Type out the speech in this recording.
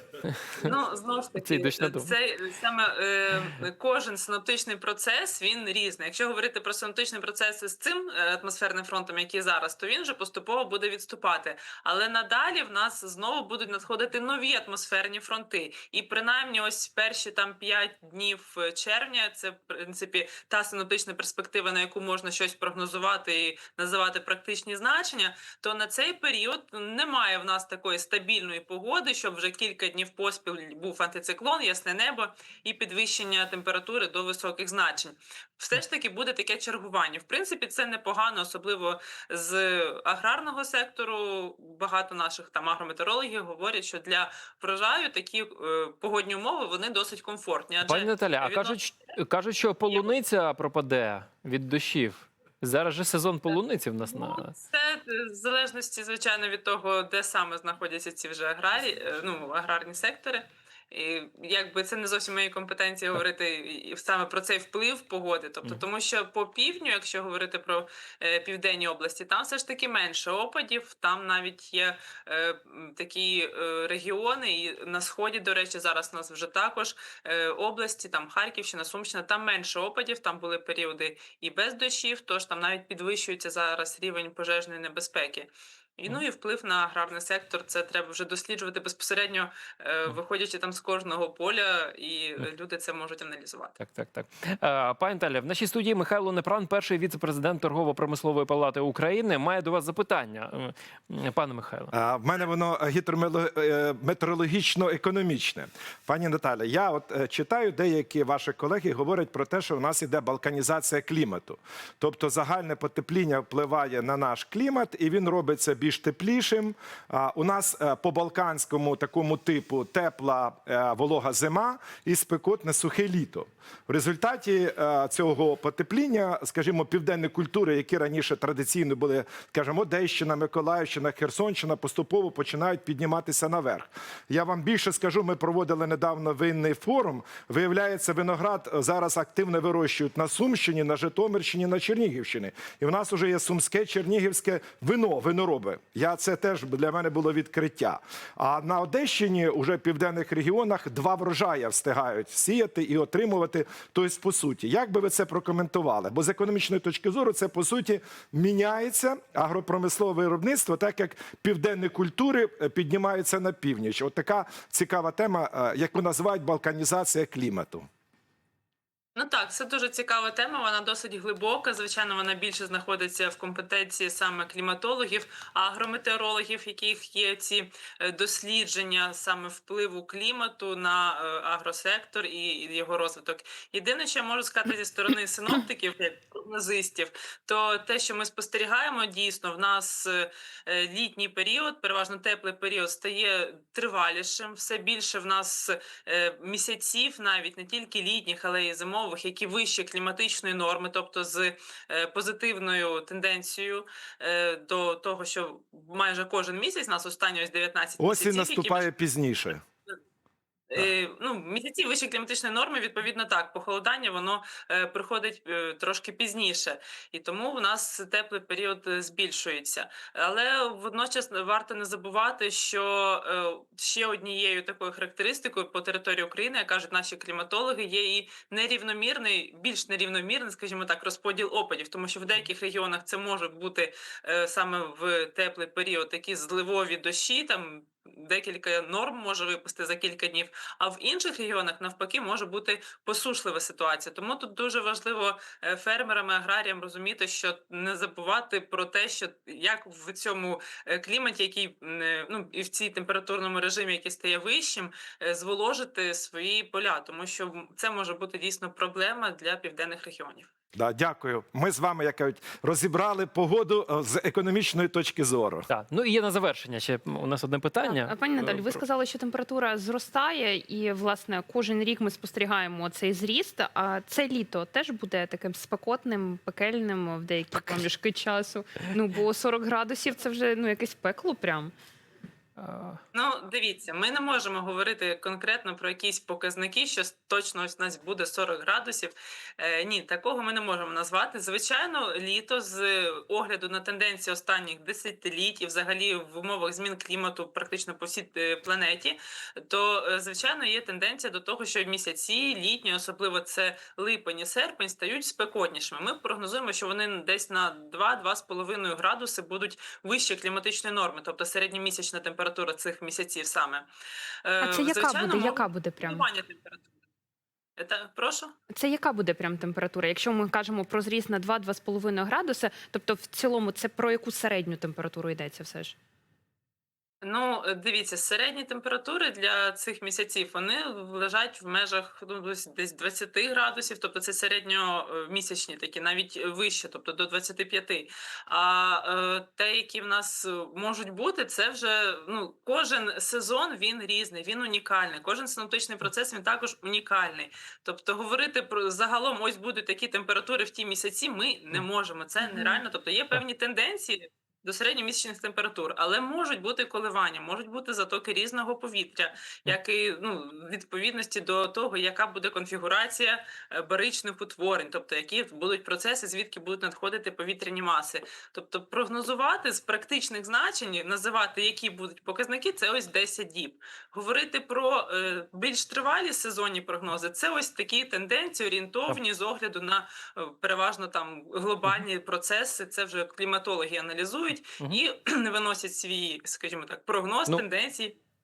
Ну знову ж таки, це саме е, кожен синоптичний процес він різний. Якщо говорити про синоптичний процес з цим е, атмосферним фронтом, який зараз, то він вже поступово буде відступати. Але надалі в нас знову будуть надходити нові атмосферні фронти. І принаймні, ось перші там 5 днів е, червня, це в принципі та синоптична перспектива, на яку можна щось прогнозувати і називати практичні значення. То на цей період немає в нас такої стабільної погоди, щоб вже кілька днів поспіль був антициклон, ясне небо і підвищення температури до високих значень. Все ж таки буде таке чергування. В принципі, це непогано, особливо з аграрного сектору. Багато наших там агрометеорологів говорять, що для врожаю такі е, погодні умови вони досить комфортні. Адже Пані Наталя, а відносно- кажуть, кажуть, що полуниця пропаде від дощів. Зараз же сезон полуниці в нас на Ну, це е, в залежності, звичайно, від того, де саме знаходяться ці вже аграрі, е, ну, аграрні сектори. І якби це не зовсім мої компетенції говорити саме про цей вплив погоди. Тобто, тому що по півдню, якщо говорити про е, південні області, там все ж таки менше опадів. Там навіть є е, такі е, регіони, і на сході, до речі, зараз у нас вже також е, області, там Харківщина, Сумщина, там менше опадів. Там були періоди і без дощів, тож там навіть підвищується зараз рівень пожежної небезпеки. І ну і вплив на аграрний сектор це треба вже досліджувати безпосередньо, е, виходячи там з кожного поля, і е, люди це можуть аналізувати. Так, так, так. Е, Пані Наталя, в нашій студії Михайло Непран, перший віце-президент торгово-промислової палати України, має до вас запитання, Е, пане Михайло. А, В мене воно гідрометеорологічно-економічне. Пані Наталя, я от е, читаю, деякі ваші колеги говорять про те, що в нас іде балканізація клімату. Тобто загальне потепління впливає на наш клімат, і він робиться більш теплішим. А, У нас е, по балканському такому типу тепла е, волога зима і спекотне сухе літо. В результаті е, цього потепління, скажімо, південні культури, які раніше традиційно були, скажімо, Одещина, Миколаївщина, Херсонщина, поступово починають підніматися наверх. Я вам більше скажу, ми проводили недавно винний форум. Виявляється, виноград зараз активно вирощують на Сумщині, на Житомирщині, на Чернігівщині. І в нас вже є сумське чернігівське вино, винороби. Я це теж для мене було відкриття. А на Одещині, уже в південних регіонах, два врожая встигають сіяти і отримувати. Тобто, по суті, як би ви це прокоментували? Бо з економічної точки зору це по суті міняється агропромислове виробництво, так як південні культури е, піднімаються на північ. От така цікава тема, е, яку називають балканізація клімату. Ну так, це дуже цікава тема. Вона досить глибока. Звичайно, вона більше знаходиться в компетенції саме кліматологів, агрометеорологів, яких є ці е, дослідження саме впливу клімату на е, агросектор і його розвиток. Єдине, що я можу сказати зі сторони синоптиків, прогнозистів, то те, що ми спостерігаємо, дійсно в нас е, літній період, переважно теплий період, стає тривалішим. Все більше в нас місяців, навіть не тільки літніх, але й зимових, які вище кліматичної норми, тобто з е, позитивною тенденцією е, до того, що майже кожен місяць нас останні ось 19 Осінь місяців, які наступає пізніше. Е, ну, місяці вище кліматичної норми, відповідно, так, похолодання воно е, приходить е, трошки пізніше, і тому в нас теплий період збільшується. Але водночас варто не забувати, що е, ще однією такою характеристикою по території України, як кажуть наші кліматологи, є і нерівномірний, більш нерівномірний, скажімо так, розподіл опадів, тому що в деяких регіонах це може бути е, саме в теплий період такі зливові дощі, там декілька норм може випасти за кілька днів. А в інших регіонах навпаки може бути посушлива ситуація. Тому тут дуже важливо е, фермерам і аграріям розуміти, що не забувати про те, що як в цьому е, кліматі, який е, ну і в цій температурному режимі, який стає вищим, зволожити свої поля, тому що це може бути дійсно проблема для південних регіонів. Да, дякую. Ми з вами, як кажуть, розібрали погоду е, з економічної точки зору. Так, ну і є на завершення ще у нас одне питання. А, Пані Наталі, Е, ви сказали, що температура зростає, і власне кожен рік ми спостерігаємо цей зріст. А це літо теж буде таким спекотним, пекельним в деякі проміжки часу. Ну бо 40 градусів це вже ну якесь пекло. Прям Ну, дивіться, ми не можемо говорити конкретно про якісь показники, що точно ось у нас буде 40 градусів. Е, ні, такого ми не можемо назвати. Звичайно, літо з огляду на тенденції останніх десятиліть і взагалі в умовах змін клімату практично по всій е, планеті, то е, звичайно є тенденція до того, що місяці літні, особливо це липень і серпень, стають спекотнішими. Ми прогнозуємо, що вони десь на 2-2,5 градуси будуть вище кліматичної норми, тобто середньомісячна температура цих місяців саме. Е, а це яка звичайно, буде? Мов... Яка буде прям? температури. Це, прошу? Це яка буде прям температура? Якщо ми кажемо про зріст на 2-2,5 градуси, тобто в цілому це про яку середню температуру йдеться все ж? Ну, е, дивіться, середні температури для цих місяців вони лежать в межах ну, десь- десь 20 градусів, тобто це середньомісячні такі, навіть вище, тобто до 25. А е, те, які в нас е, можуть бути, це вже ну, кожен сезон він різний, він унікальний. Кожен синоптичний процес він також унікальний. Тобто говорити про загалом ось будуть такі температури в ті місяці, ми не можемо. Це нереально. Тобто є певні тенденції до середньомісячних температур, але можуть бути коливання, можуть бути затоки різного повітря, як і ну відповідності до того, яка буде конфігурація е, баричних утворень, тобто які будуть процеси, звідки будуть надходити повітряні маси. Тобто, прогнозувати з практичних значень, називати які будуть показники, це ось 10 діб. Говорити про е, більш тривалі сезонні прогнози, це ось такі тенденції орієнтовні з огляду на е, переважно там глобальні процеси. Це вже кліматологи аналізують Мгм. і виносять свій, скажімо так, прогноз Ну, тенденцій.